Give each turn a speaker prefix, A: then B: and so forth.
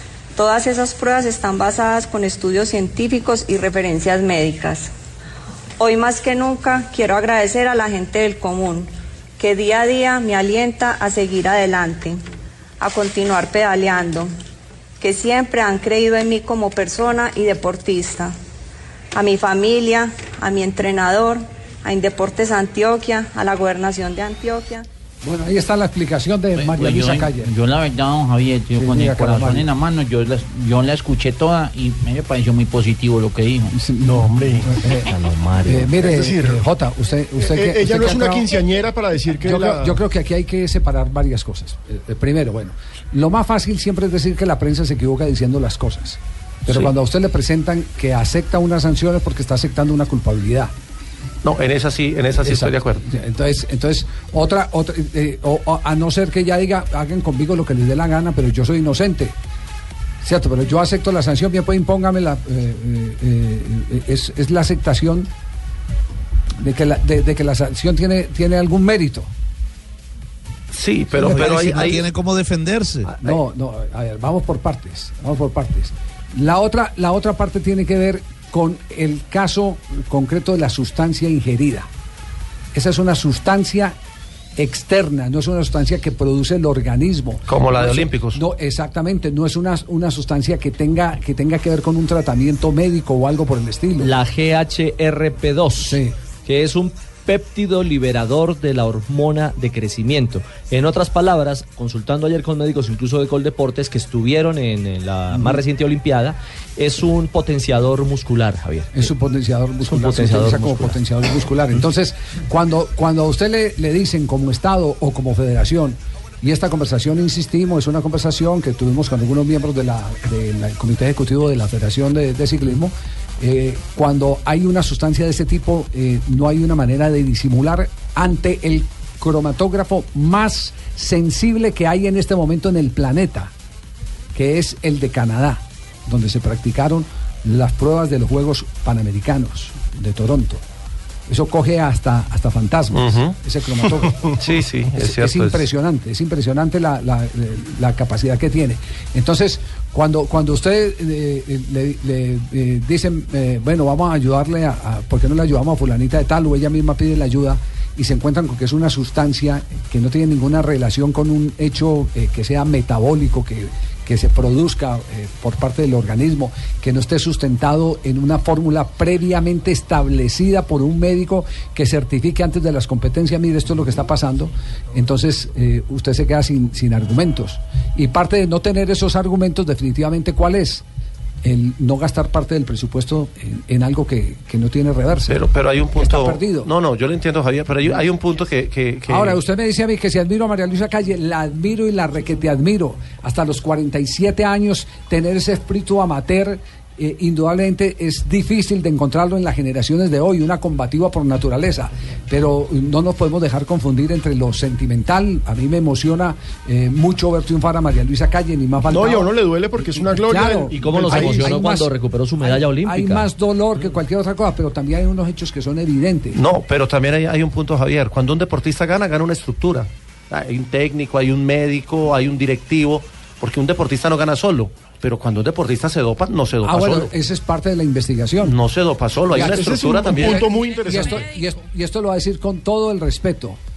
A: Todas esas pruebas están basadas con estudios científicos y referencias médicas. Hoy más que nunca quiero agradecer a la gente del común, que día a día me alienta a seguir adelante, a continuar pedaleando, que siempre han creído en mí como persona y deportista, a mi familia, a mi entrenador, a Indeportes Antioquia, a la gobernación de Antioquia.
B: Bueno, ahí está la explicación de María
C: Pues
B: Luisa
C: yo,
B: Calle.
C: yo la verdad, don Javier, yo
B: Sí,
C: con
B: diga,
C: el corazón
B: Caraballo.
C: en la mano, yo la, yo la escuché toda y me pareció muy positivo lo que dijo.
B: No, hombre. Eh, mire,
D: Es decir,
B: eh, Jota, usted, usted
D: eh,
B: que-
D: ella
B: usted
D: no
B: que
D: es
B: ha
D: una
B: entrado-
D: quinceañera para decir que
B: yo,
D: la-
B: creo, yo creo que aquí hay que separar varias cosas. Eh, eh, primero, bueno, lo más fácil siempre es decir que la prensa se equivoca diciendo las cosas. Pero
E: Sí.
B: cuando a usted le presentan que acepta unas sanciones porque está aceptando una culpabilidad.
E: No, en esa sí, en esa sí estoy de acuerdo.
B: Entonces, entonces otra, otra eh, o- o a no ser que ya diga, hagan conmigo lo que les dé la gana, pero yo soy inocente. Cierto, pero yo acepto la sanción, bien pues impóngamela. eh, eh, eh, eh, es, es la aceptación de que la, de, de que la sanción tiene, tiene algún mérito.
E: Sí,
B: pero-
F: Me
B: pero
F: parece
B: hay-
F: que no
B: hay-
F: tiene cómo defenderse.
B: No, no, a ver, vamos por partes, vamos por partes. La otra, la otra parte tiene que ver con el caso concreto de la sustancia ingerida. Esa es una sustancia externa, no es una sustancia que produce el organismo.
E: Como la de
B: No es-
E: Olímpicos.
B: No, exactamente, no es una, una sustancia que tenga, que tenga que ver con un tratamiento médico o algo por el estilo.
G: La GHRP2, que es un péptido liberador de la hormona de crecimiento. En otras palabras, consultando ayer con médicos incluso de Coldeportes que estuvieron en, eh, la más reciente Olimpiada, es un potenciador muscular, Javier.
B: Es un potenciador muscular.
G: potenciador
B: se utiliza como
G: muscular.
B: potenciador muscular. Entonces, cuando, cuando a usted le, le dicen como Estado o como Federación, y esta conversación, insistimos, es una conversación que tuvimos con algunos miembros del de la- del Comité Ejecutivo de la Federación de, de Ciclismo, eh, cuando hay una sustancia de este tipo, eh, no hay una manera de disimular ante el cromatógrafo más sensible que hay en este momento en el planeta que es el de Canadá, donde se practicaron las pruebas de los Juegos Panamericanos de Toronto. Eso coge hasta, hasta fantasmas,
E: Ujú.
B: ese cromatógrafo.
E: Sí, sí, es cierto, es-
B: impresionante, es, impresionante la, la- la capacidad que tiene. Entonces, cuando, cuando usted eh, eh, le, le, eh, dicen, eh, bueno, vamos a ayudarle, a, a- ¿por qué no le ayudamos a fulanita de tal? O ella misma pide la ayuda y se encuentran con que es una sustancia que no tiene ninguna relación con un hecho eh, que sea metabólico, que, que se produzca eh, por parte del organismo, que no esté sustentado en una fórmula previamente establecida por un médico que certifique antes de las competencias, mire, esto es lo que está pasando, entonces eh, usted se queda sin, sin argumentos. Y parte de no tener esos argumentos, definitivamente, ¿cuál es? El no gastar parte del presupuesto en, en algo que, que no tiene reversa.
E: Pero, pero hay un
B: Que está
E: punto.
B: perdido.
E: No, no, yo lo entiendo, Javier, pero hay, hay un punto que. que- que-
B: Ahora, usted me dice a mí que si admiro a María Luisa Calle, la admiro y la requete admiro. Hasta los 47 años, tener ese espíritu amateur eh, indudablemente es difícil de encontrarlo en las generaciones de hoy, una combativa por naturaleza, pero eh, no nos podemos dejar confundir entre lo sentimental, a mí me emociona eh, mucho ver triunfar a María Luisa Calle, ni más
D: No,
B: faltaba.
D: y a uno le duele porque es una gloria.
B: Claro.
D: del-
G: ¿Y cómo nos
D: del país.
G: emocionó cuando recuperó su medalla olímpica?
B: Hay más dolor que cualquier otra cosa, pero también hay unos hechos que son evidentes.
E: No, pero también hay, hay un punto, Javier. Cuando un deportista gana, gana una estructura. Hay un técnico, hay un médico, hay un directivo, porque un deportista no gana solo. Pero cuando un deportista se dopa, no se dopa
B: Ah, bueno,
E: solo.
B: esa es parte de la investigación.
E: No se dopa solo, hay
B: Ya,
E: una
B: ese es
E: estructura
B: un
E: también.
B: punto muy interesante. Y esto, y esto lo va a decir con todo el respeto,